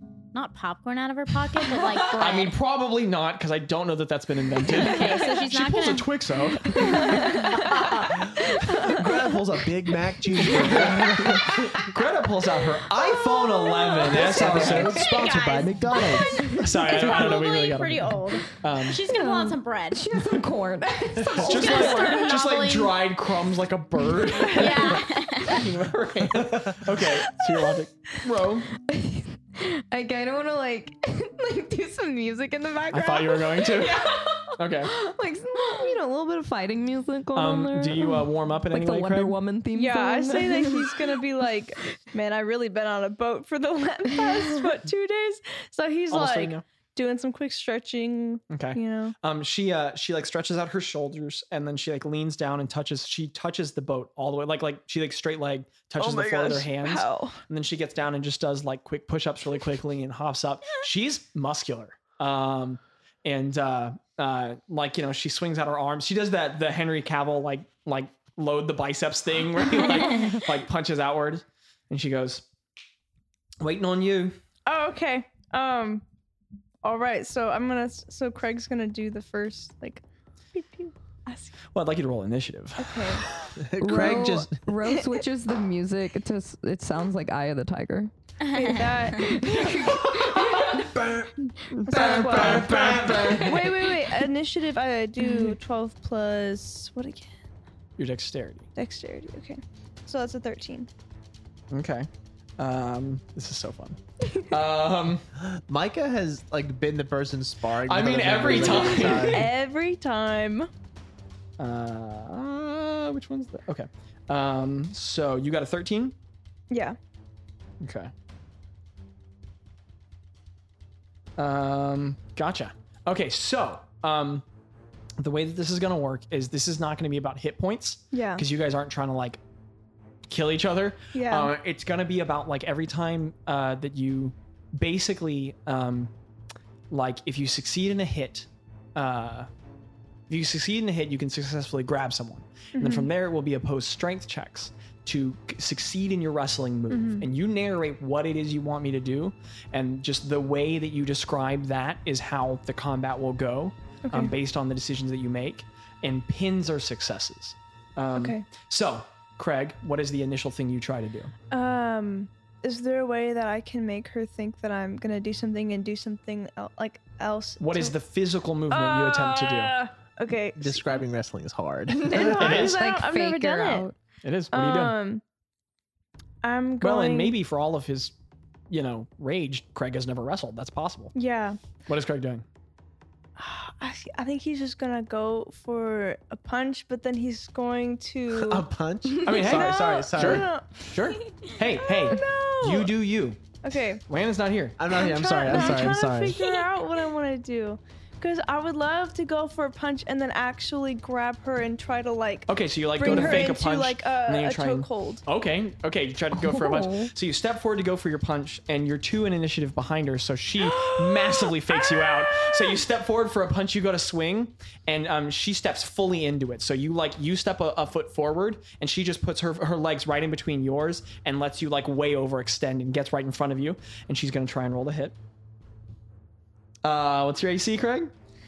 not popcorn out of her pocket, but like bread. I mean, probably not because I don't know that that's been invented. okay, so she's she not pulls gonna. a Twix out. Greta pulls a Big Mac cheeseburger. Greta pulls out her iPhone 11. This episode sponsored by McDonald's. Sorry, I don't, I don't know. We really got pretty it. old. Um, She's gonna pull out some bread. She has some corn. just gonna start like, just like hobbling. dried crumbs like a bird. yeah. okay, so you're logic. Rome. I kind of want to like like do some music in the I background. thought you were going to. Okay. like some, you know a little bit of fighting music going on Um, there. do you uh, warm up in like any the way, Wonder Craig? Woman theme? Yeah, I song? say that he's gonna be like, man, I really been on a boat for the la- past what two days. So he's Almost like done now. doing some quick stretching, Okay. you know. Um, she uh she like stretches out her shoulders and then she like leans down and touches she touches the boat all the way like like she like straight leg Oh Oh touches the floor with her hands How? and then she gets down and just does like quick push-ups really quickly and hops up. She's muscular. Um and uh uh like you know she swings out her arms. She does that the Henry Cavill like like load the biceps thing where he like like punches outward and she goes waiting on you. Oh, okay. Um. All right. So I'm gonna. So Craig's gonna do the first like. pew, pew. Well, I'd like you to roll initiative. Okay. Craig just Ro switches the music to s- it sounds like Eye of the Tiger. Wait, that. That's what- wait, wait, wait. Initiative. I do 12 plus what again? Your dexterity. Dexterity. Okay. So that's a 13. Okay. Um, this is so fun. Um, Micah has like been the person sparring. I with mean, other every members all the time. Every time. uh, which one's the okay? Um, so you got a thirteen. Yeah. Okay. Um, gotcha. Okay, so um, the way that this is gonna work is this is not gonna be about hit points Yeah. because you guys aren't trying to like kill each other. Yeah. Uh, it's gonna be about like every time uh, that you basically um, like if you succeed in a hit, uh, if you succeed in a hit, you can successfully grab someone, and Mm-hmm. then from there it will be opposed strength checks to c- succeed in your wrestling move. Mm-hmm. And you narrate what it is you want me to do, and just the way that you describe that is how the combat will go, um, based on the decisions that you make. And pins are successes. Um, Okay. So, Craig, what is the initial thing you try to do? Um, is there a way that I can make her think that I'm gonna do something and do something el- like else? What is the physical movement you attempt Uh, to do? Okay. Describing wrestling is hard. No, I is, just- I don't- I've never figure done it. do? It is. What are you doing? Um, I'm going. Well, and maybe for all of his, you know, rage, Craig has never wrestled. That's possible. Yeah. What is Craig doing? I, see- I think he's just gonna go for a punch, but then he's going to. Oh, a punch. I mean, hey, sorry, sorry, No, sorry. No, sure. Hey, hey, no, no. you do you. Okay. Landon's not here. I'm not here. I'm try- sorry. no, I'm sorry. I'm trying sorry. to figure out what I want to do, because I would love to go for a punch and then actually grab her and try to like Okay, so you Oh, like bring go to her fake a into punch, like and then a, you a try and chokehold. Oh. Okay. Okay. You try to go for a punch. So you step forward to go for your punch, and you're two in initiative behind her. So she massively fakes you out. So you step forward for a punch. You go to swing, and um, she steps fully into it. So you like you step a, a foot forward, and she just puts her her legs right in between yours and lets you like way overextend and gets right in front of you. And she's gonna try and roll the hit. Uh, what's your AC, Craig?